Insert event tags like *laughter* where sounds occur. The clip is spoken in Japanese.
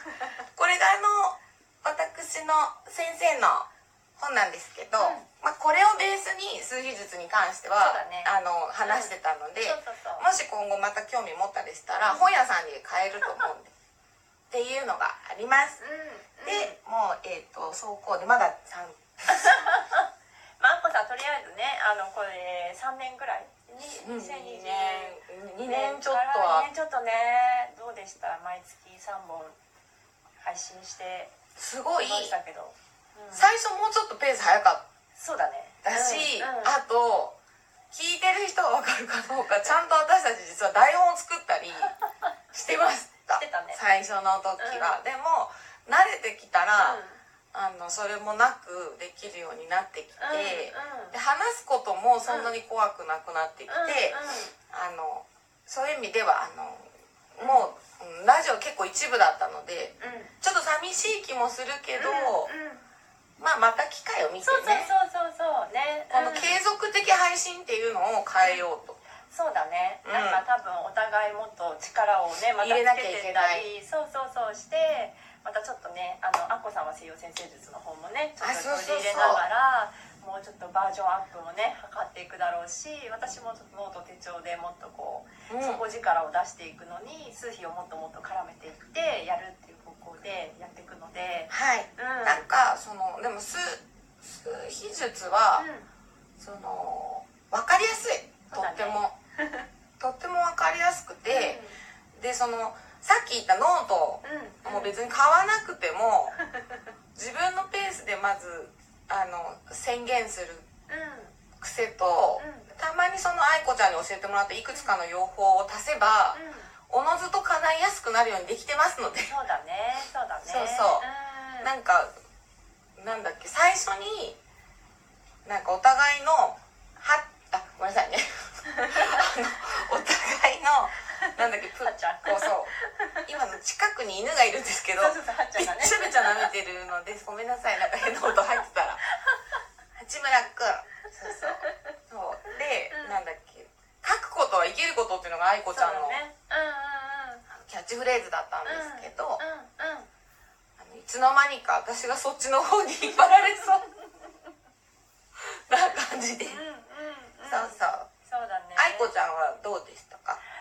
これがあの私の先生の本なんですけど、うん。まあ、これをベースに数秘術に関しては、ね。あの話してたので、そうそうそう。もし今後また興味持ったりしたら、本屋さんで買えると思うんで。っていうのがあります、うんでもうえっ、と走行でまだ3 *laughs* まあ、こさんとりあえずねあのこれ3年ぐらい。に2 2020年2年ちょっと2は年ちょっとねどうでした？毎月3本配信して。すごい。最初もうちょっとペース早かっそうだね。たし、うんうん。あと聞いてる人は分かるかどうか。ちゃんと私たち実は台本を作ったりしてました。*laughs* してたね。最初の時は、でも慣れてきたら、あのそれもなくできるようになってきて、うんうん。で話すこともそんなに怖くなくなってきて、うん。うんあのそういう意味ではあのもううんラジオ結構一部だったのでうん。ちょっと寂しい気もするけど、うんうん。まあまた機会を見てそうそうねそうそうそうね。このうん継続的配信っていうのを変えようと、そうだね、うん。なんか多分お互いもっと力をねまた入れなきゃいつけてい。たりそうそうそうしてまたちょっとねあのアッコさんは西洋先生術の方もねちょっと取り入れながらもうちょっとバージョンアップもね図っていくだろうし私もちょっとノート手帳でもっとこう、うん。底力を出していくのに数比をもっともっと絡めていってやるっていう方向でやっていくので。はい。うん。なんかそのでも数数秘術は、うん。その分かりやすい。とっても、とっても分かりやすくて、でそのさっき言ったノート。うん。も別に買わなくても *laughs* 自分のペースでまずあの宣言するうん癖と、うん。たまにその愛子ちゃんに教えてもらったいくつかの用法を足せば、うん。おのずと叶いやすくなるようにできてますので。そうだね。そうだね。そうそう。うん。なんかなんだっけ最初になんかお互いのはあごめんなさいね *laughs* *laughs* なんだっけプはっちゃん。こうそう今の近くに犬がいるんですけどそうそうそうはっちゃんがね。ちゃべちゃ舐めてるのでごめんなさい。なんか変な音入ってたら。八村君そうそうそう。で、うんなんだっけ。書くことは生きることっていうのが愛子ちゃんのそうだねうんうん。キャッチフレーズだったんですけど、うんうんうん。あのいつの間にか私がそっちの方に引っ張られそう。な感じで、うんうんうん。そうそう。そうだね。愛子ちゃんはどうでしたか？